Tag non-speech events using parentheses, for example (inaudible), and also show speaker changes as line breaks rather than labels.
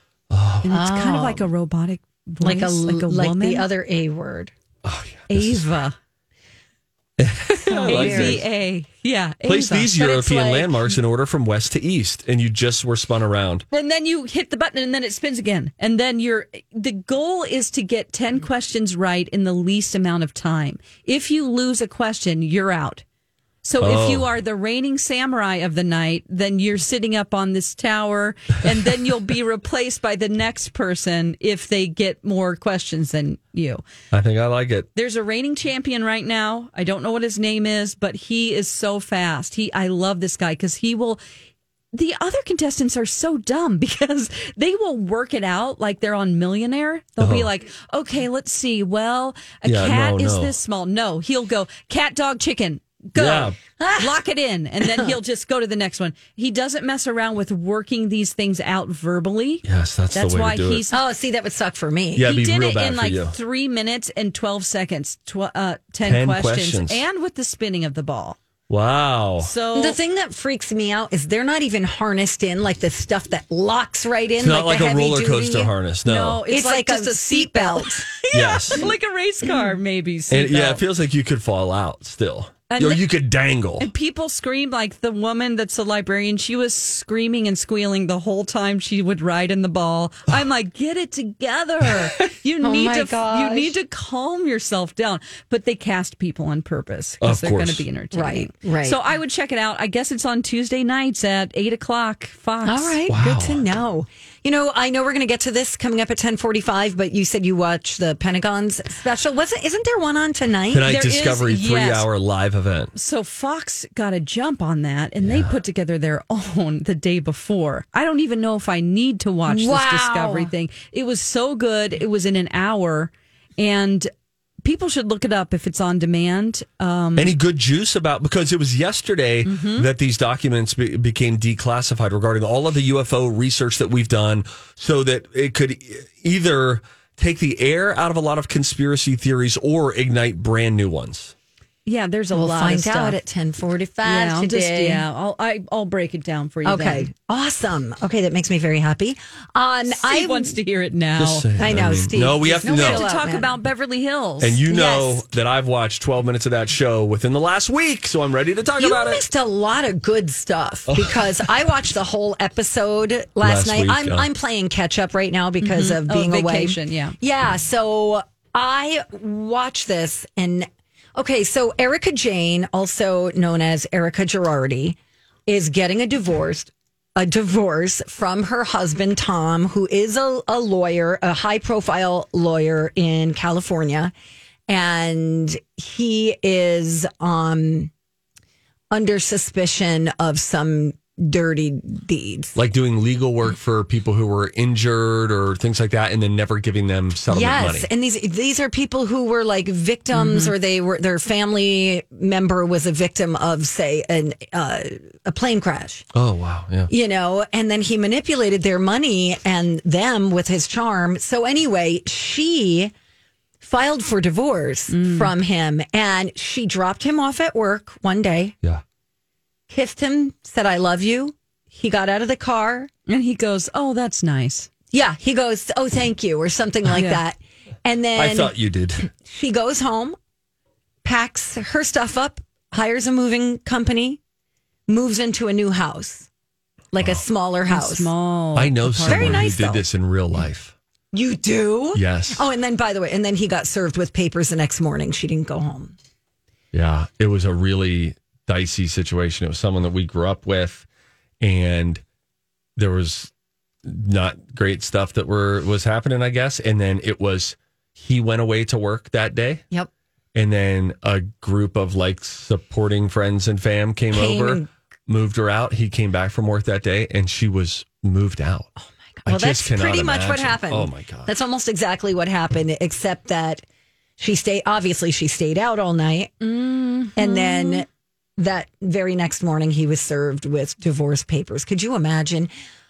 Oh.
And it's kind of like a robotic voice,
Like a like,
woman.
the other A word.
(laughs)
Ava.
like this.
A-V-A. Yeah.
Place these
Ava. But it's
European
like-
landmarks in order from west to east, and you just were spun around.
And then you hit the button and then it spins again. And then you're the goal is to get 10 questions right in the least amount of time. If you lose a question, you're out. So
Oh.
if you are the reigning samurai of the night, then you're sitting up on this tower, and then you'll be replaced by the next person if they get more questions than you.
I think I like it.
There's a reigning champion right now. I don't know what his name is, but he is so fast. He I love this guy cuz he will the other contestants are so dumb (laughs) because they will work it out like they're on millionaire. They'll be like, "Okay, let's see. Well, a
Uh-huh. Yeah,
cat
no,
is
no.
this small." No, he'll go cat dog chicken. Go.
Yeah.
(laughs) Lock it in and then he'll just go to the next one. He doesn't mess around with working these things out verbally.
Yes, that's the
That's
way
why
to do it.
he's
Oh, see, that would suck for me.
Yeah,
he
it'd be
did
real
it
bad
in
for
like
you.
three minutes and 12 seconds, tw- uh, 10,
10
questions,
questions.
and with the spinning of the ball.
Wow.
So
The thing that freaks me out is they're not even harnessed in like the stuff that locks right in.
It's not like
the
a
heavy
roller
duty.
coaster harness. No.
No,
It's, like, just a (laughs)
(laughs)
seatbelt.
yes.
like a race car, maybe.
and, yeah,
seatbelt.
it feels like you could fall out still.
And
or
the-
you could dangle.
And people scream like the woman that's a librarian. She was screaming and squealing the whole time she would ride in the ball. I'm like, get it together.
(laughs)
You
Oh
need
my
to
gosh.
you need to calm yourself down. But they cast people on purpose
Of
because they're going
course.
to be entertaining.
Right, right.
So I would check it out. I guess it's on Tuesday nights at eight o'clock. Fox.
All right, good to know. You know, I know we're going to get to this coming up at ten forty-five, but you said you watch the Pentagon's special. Wasn't? Isn't there one on tonight?
Tonight,
there is-
Discovery
yes.
three hour live event.
So Fox got a jump on that, and they put together their (laughs) own the day before. I don't even know if I need to watch
Wow.
this Discovery thing. It was so good. It was in an hour, and people should look it up if it's on demand. Um,
Any good juice about because it was yesterday
Mm-hmm.
that these documents be, became declassified regarding all of the UFO research that we've done, so that it could e- either take the air out of a lot of conspiracy theories or ignite brand new ones.
yeah, there's a
We'll
lot
find
of stuff.
out at ten forty-five
yeah, I'll just-
today.
yeah, I'll I, I'll break it down for you.
Okay.
then.
Awesome. Okay, that makes me very happy. Um,
I
I
wants to hear it now.
Just saying,
I know, Steve.
Mm-hmm. No, we have to
No, we
know.
have
to
Hello,
talk
man.
about Beverly Hills.
And you know
Yes.
that I've watched 12 minutes of that show within the last week, so I'm ready to talk
You
about it.
missed a lot of good stuff because I watched the whole episode last,
Oh. Last
night.
week,
I'm
yeah.
I'm playing catch up right now because of
Oh,
being
vacation,
away.
yeah.
yeah. So I watched this and okay. So Erica Jane, also known as Erica Gerardi, is getting a divorce. A divorce from her husband Tom, who is a, a lawyer, a high profile lawyer in California, and he is um under suspicion of some dirty deeds.
Like doing legal work for people who were injured or things like that, and then never giving them settlement
yes,
Oh, money. Mm-hmm.
and these these are people who were like victims, or they were their family member was a victim of, say, an uh, a plane crash.
Oh, wow. Yeah.
you know, and then he manipulated their money and them with his charm. So anyway, she filed for divorce
Mm.
from him and she dropped him off at work one day,
Yeah.
kissed him, said I love you. He got out of the car,
and he goes, "Oh, that's nice."
Yeah, he goes, "Oh, thank you," or something like
Yeah.
that. And then
I thought
(laughs)
you did.
she goes home, packs her stuff up, hires a moving company, moves into a new house, like a smaller house. Oh,
Small.
I know someone
nice,
who did
though.
this in real life.
You do?
Yes.
Oh, and then by the way, and then he got served with papers the next morning. She didn't go home.
Yeah. It was a really dicey situation. It was someone that we grew up with, and there was not great stuff that were was happening, I guess. And then it was he went away to work that day.
Yep.
and then a group of like supporting friends and fam came,
Came
over,
and-
moved her out. He came back from work that day, and she was moved out. Oh my god!
Well, that's pretty much what happened.
Oh my god!
That's almost exactly what happened, except that she stayed. Obviously, she stayed out all night, and then that very next morning, he was served with divorce papers. Could you imagine?